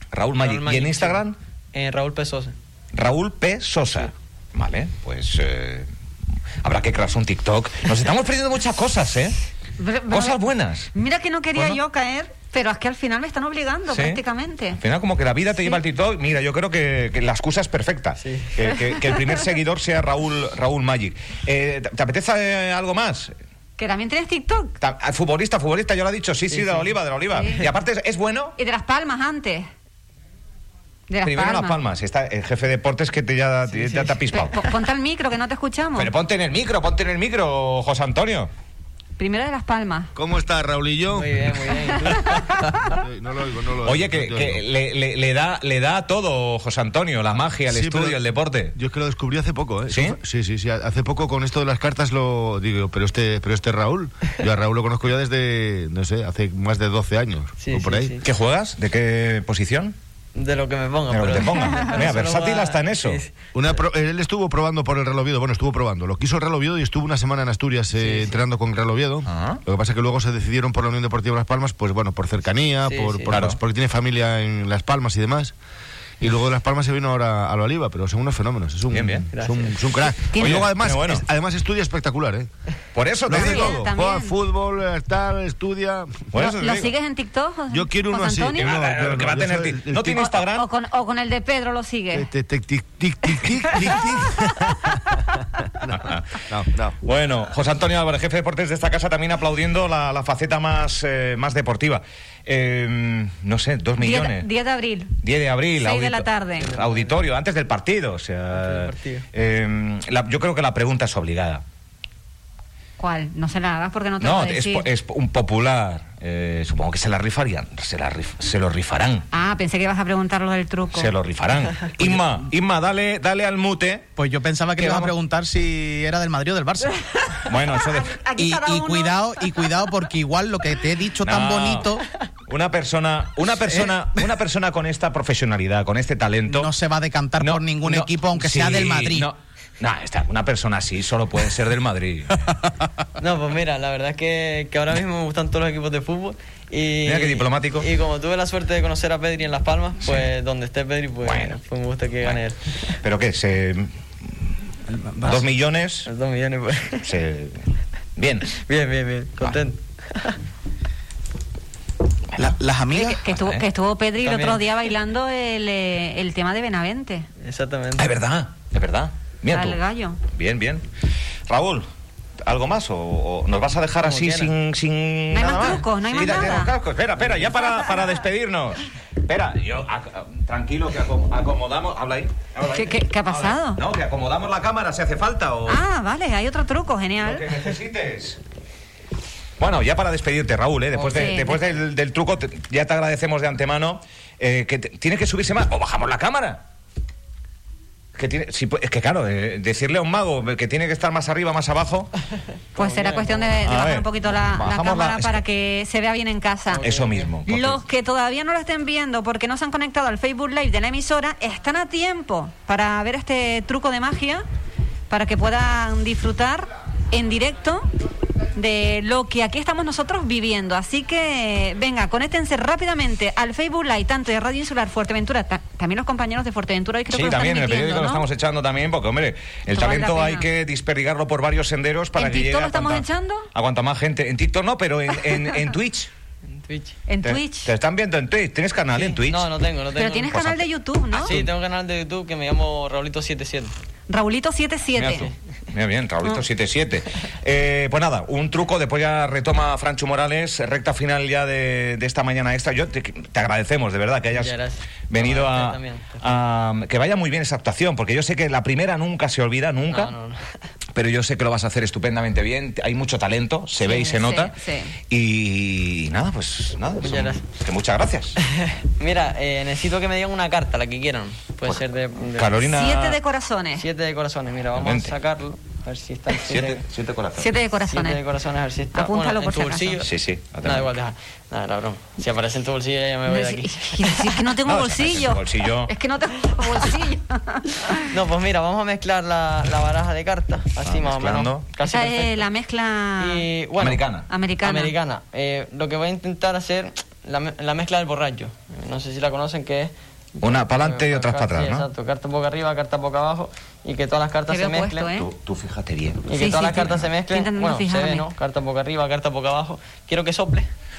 Raúl Magic. ¿Y en sí. Instagram? Eh, Raúl Pesosa. Raúl P. Sosa. Vale, pues eh, habrá que crearse un TikTok. Nos estamos perdiendo muchas cosas, ¿eh? Pero- pero- Cosas buenas. Mira que no quería Bueno. yo caer, pero es que al final me están obligando Sí. prácticamente. Al final, como que la vida te lleva al TikTok. Mira, yo creo que, que la excusa es perfecta. Sí. Que, que- que el primer seguidor sea Raúl, Raúl Magic. Eh, ¿Te te apetece eh, algo más? Que también tienes TikTok. Ta- al Futbolista, futbolista, yo lo he dicho. Sí, sí, de la oliva, de la oliva. Sí. Y aparte, ¿es- ¿es bueno? Y de las palmas antes. De las Primero palmas. Las Palmas. Está el jefe de deportes que te ya, te- ya te ha Pero pispado. po- ponte al micro que no te escuchamos. Pero ponte en el micro, ponte en el micro, José Antonio. Primero de las palmas. ¿Cómo está Raulillo? Muy bien, muy bien. ¿Y tú? Eh, No lo oigo, no lo oigo. Oye, que, no te que oigo. le, le- le da, le da a todo, José Antonio, la magia, el Sí, estudio, pero el deporte. Yo es que lo descubrí hace poco, ¿eh? ¿Sí? Eso fue- Sí, sí, sí. Hace poco con esto de las cartas lo digo, pero este, pero este Raúl, yo a Raúl lo conozco ya desde, no sé, hace más de 12 años. Sí, o por sí, ahí. sí. ¿Qué juegas? ¿De qué posición? De lo que me ponga. De lo que pero- te ponga. pero Mira, solo versátil va- hasta en eso. sí, sí. Una pro- él estuvo probando por el Real Oviedo, bueno, estuvo probando. Lo quiso el Real Oviedo y estuvo una semana en Asturias eh, entrenando con el Real Oviedo. Ajá. Lo que pasa es que luego se decidieron por la Unión Deportiva Las Palmas, pues bueno, por cercanía, Sí, por, sí. por- Claro. porque tiene familia en Las Palmas y demás. Y luego de Las Palmas se vino ahora a la Oliva, pero son unos fenómenos. Es un, Bien, bien. Es un, es un crack. Tiene- y luego además, pero bueno. es- además estudia espectacular, ¿eh? Por eso te Lo hace digo. También, todo. también. Juega al fútbol, eh, tal, estudia. Por ¿Lo, eso te lo digo. sigues en TikTok? José- Yo quiero uno José así. Que va, Antonio? No, yo que no, va a yo tener soy tic- el No tic- tiene O- Instagram. Este, O, con, o con el de Pedro lo sigues. Tic, tic, tic, tic, tic, tic, tic, tic. No, no, no. Bueno, José Antonio Álvarez, jefe de deportes de esta casa, también aplaudiendo la, la faceta más, eh, más deportiva. Eh, no sé, dos 10 millones. 10, de abril. de abril. Seis de audito- la tarde. Auditorio, antes del partido. O sea, Antes del partido. eh, la- yo creo que la pregunta es obligada. ¿Cuál? No se la hagas porque no te lo No, voy a es, decir. po- es un popular. eh, supongo que se la rifarían. Se, la rif- se lo rifarán. Ah, pensé que ibas a preguntar lo del truco. Se lo rifarán. Inma, Inma, dale, dale al mute. Pues yo pensaba que Que le iba a vamos- preguntar si era del Madrid o del Barça. Bueno, eso de... Aquí Y, cada y uno- cuidado, y cuidado, porque igual lo que te he dicho tan No. bonito Una persona, una persona, una persona con esta profesionalidad, con este talento. no se va a decantar No, por ningún no, equipo, aunque sea sí, del Madrid. No, no, esta- una persona así solo puede ser del Madrid. No, pues mira, la verdad es que, que ahora mismo me gustan todos los equipos de fútbol. Y, Mira qué diplomático. Y como tuve la suerte de conocer a Pedri en Las Palmas, pues donde esté Pedri, pues, Bueno. pues me gusta que gane él. ¿Pero qué? Se, dos millones. Los dos millones, pues. se- bien. Bien, bien, bien. Contento. La- las Que, amigas. que- que Ah, estuvo, que eh. estuvo Pedri el otro También. día bailando el, eh, el tema de Benavente. Exactamente. Ah, es verdad, es verdad. Mira tú. Al gallo. Bien, bien. Raúl, ¿algo más? ¿O, o nos vas a dejar Como así quiera. sin, sin No hay nada más trucos, no hay más Quítate nada. los cascos. Espera, espera, ya para, para despedirnos. Espera, yo, ac- tranquilo, que acom- acomodamos... Habla ahí. habla ahí. ¿Qué- qué- qué ha Habla ahí. pasado? Ah, No, que acomodamos la cámara si hace falta o Ah, vale, hay otro truco, lo genial. que necesites. Bueno, ya para despedirte, Raúl, ¿eh? después, de- Sí. después del, del truco te- ya te agradecemos de antemano eh, que te- tienes que subirse más o bajamos la cámara. Que tiene- si pu- es que claro, eh, decirle a un mago que tiene que estar más arriba, más abajo, Pues será cuestión de, de A bajar ver, un poquito la, la bajamos la- cámara es para que- que se vea bien en casa. eso mismo. porque- Ah. Los que todavía no lo estén viendo porque no se han conectado al Facebook Live de la emisora, están a tiempo para ver este truco de magia, para que puedan disfrutar en directo de lo que aquí estamos nosotros viviendo. Así que, venga, conéctense rápidamente al Facebook Live, tanto de Radio Insular Fuerteventura, ta- también los compañeros de Fuerteventura, hoy creo que Sí, lo también en el están periódico emitiendo, lo ¿no? estamos echando también, porque hombre, el Esto vale la talento hay pena. que desperdigarlo por varios senderos para ¿En que llegue TikTok a lo estamos cuanta- echando? A cuanta más gente. En TikTok no, pero en, en- en Twitch. En Twitch. En Te- Twitch. Te están viendo en Twitch. ¿Tienes canal en Twitch? No, no tengo, no tengo. Ah, Pero tienes Pues canal de antes- YouTube, ¿no? Sí, tengo un canal de YouTube que me llamo Raulito77. Mira tú. Raulito77. Mira bien, Raulito Ah. No. 77. Eh, pues nada, un truco, después ya retoma Francho Morales, recta final ya de, de esta mañana extra. Yo te, te agradecemos, de verdad, que hayas Muchas gracias. venido No, a a, usted también. a- Que vaya muy bien esa actuación, porque yo sé que la primera nunca se olvida, nunca. No, no, no. Pero yo sé que lo vas a hacer estupendamente bien, hay mucho talento, se Sí, ve y se sí, nota. sí. Y nada, pues nada, Muchas son- gracias. que muchas gracias. Mira, eh, necesito que me digan una carta, la que quieran. Puede ser de, de- Carolina. Siete de corazones. Siete de corazones, mira, vamos Vente. a sacarlo. A ver si está el Siete, siete corazones. Siete de corazones. Siete de corazones, a ver si está. Apúntalo bueno, en por tu si acaso. bolsillo. Sí, sí, lo tengo. Nada, igual, deja. Nada, la broma. Si aparece en tu bolsillo, ya me voy de aquí. Si- si es que no tengo No, si aparece en bolsillo. tu bolsillo. Es que no tengo bolsillo. No, pues mira, vamos a mezclar la, la baraja de cartas. Así Ah, más o mezclando. menos. Casi Esa es perfecto. eh, la mezcla Y, bueno, Americana. americana. Americana. Eh, lo que voy a intentar hacer, la, me- la mezcla del borracho. No sé si la conocen, que es... Una pa'lante y Eh, otras carta- para atrás, sí, ¿no? Exacto, carta boca arriba, carta boca abajo, y que todas las cartas Te se veo mezclen. puesto, ¿eh? Tú, tú fíjate bien. Y que Sí, todas sí, las estoy- cartas se estoy mezclen. intentando Bueno, se fijarme. ve, ¿no? Carta boca arriba, carta boca abajo. Quiero que sople.